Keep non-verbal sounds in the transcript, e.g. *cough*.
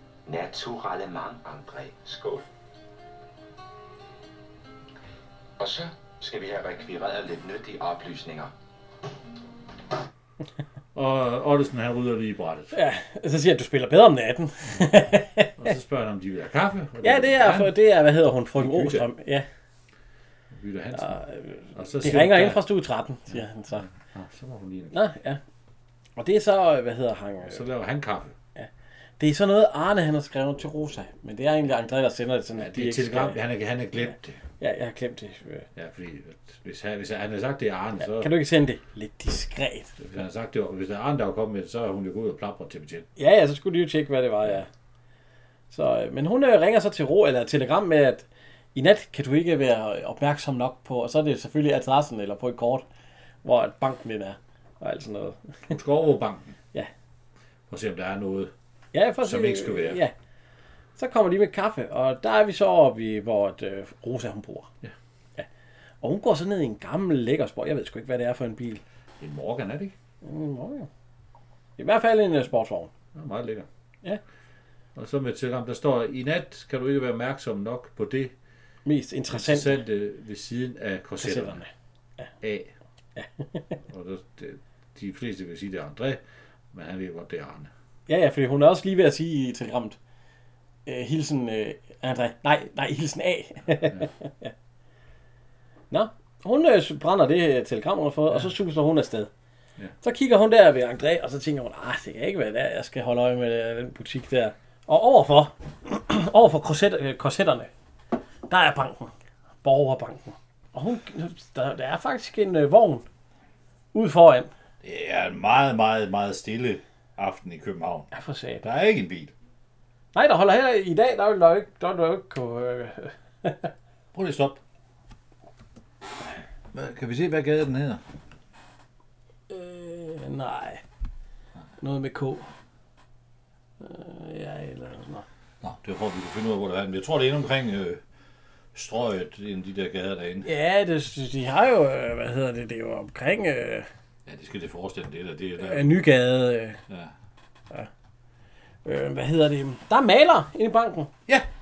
Naturelle mang, André. Skål. Og så skal vi have rekvireret lidt nyttige oplysninger. Og Ottesen, han rydder lige i brættet. Ja, så siger jeg, at du spiller bedre om natten. Og så spørger han, om de vil have kaffe. Og ja, det er, han, for, det er hvad hedder hun, frøken Gyda. Åstrøm. Ja, Jytte Hansen. Og så øh, det ringer hun, ind fra stue 13, siger han så. "Ja, så må hun lige ind." Nå, ja. Og det er så, øh, hvad hedder han? øh, Så laver han kaffe. Det er så noget, Arne han har skrevet til Rosa. Men det er egentlig André, der sender det sådan. Ja, at det de er et ikke telegram. skal- Han er, han er glemt det. Ja, jeg har glemt det. øh. Ja, fordi at hvis han, hvis han havde sagt, det er Arne, så... Kan du ikke sende det lidt diskret? Hvis han havde sagt, det var, hvis der er Arne, der var kommet med det, så er hun jo gået ud og plapret til betjent. Ja, ja, så skulle de jo tjekke, hvad det var, ja. Så, øh, men hun øh, ringer så til Ro, eller et telegram med, at i nat kan du ikke være opmærksom nok på, og så er det selvfølgelig adressen eller på et kort, hvor at banken den er, og alt sådan noget. Hun skal overvåge banken. Ja. Og se, om der er noget. Ja, for at Som sige- ikke skulle være. Ja. Så kommer de med kaffe, og der er vi så oppe i, hvor at, øh, Rosa hun bor. Ja. ja. Og hun går så ned i en gammel lækker sport. Jeg ved sgu ikke, hvad det er for en bil. En Morgan, er det ikke? Mm, nå, ja. I hvert fald en øh, sportsvogn. Det er meget lækker. Ja. Og så med et telegram, der står, i nat kan du ikke være opmærksom nok på det Mest interessant. interessante ved siden af korsetterne. Interessant. A. *laughs* og der, det, de fleste vil sige, det er André, men han ved godt, det er Arne. Ja, ja, fordi hun er også lige ved at sige i telegrammet, øh, hilsen øh, André, nej, nej, hilsen A. *laughs* ja. Nå, hun øh, brænder det øh, telegram, hun har fået, ja. og så suser hun afsted. Ja. Ja. Så kigger hun der ved André, og så tænker hun, ah, det kan ikke være der, jeg skal holde øje med øh, den butik der. Og overfor, *clears throat* overfor korset, øh, korsetterne, der er banken, borgerbanken. Og hun, der, der er faktisk en øh, vogn ude foran. Det er en meget, meget, meget stille aften i København. Ja, for satan. Der er ikke en bil. Nej, der holder heller i dag, der vil der jo ikke, der vil der jo ikke kunne, øh, Prøv lige at stoppe. Hvad- Kan vi se, hvad gade den hedder? Øh, Øh, nej. Noget med K. Øh, ja, eller sådan noget. Nå, det var for, at vi kunne finde ud af, hvor det er. Men jeg tror, det er inde omkring øh, strøget, en af de der gader derinde. Ja, det, de har jo, øh, hvad hedder det, det er jo omkring øh, Ja, det skal det forestille, det der. Det er øh, der. Nygade. Øh, Ja. øh, hvad hedder det? Der er maler inde i banken. Ja.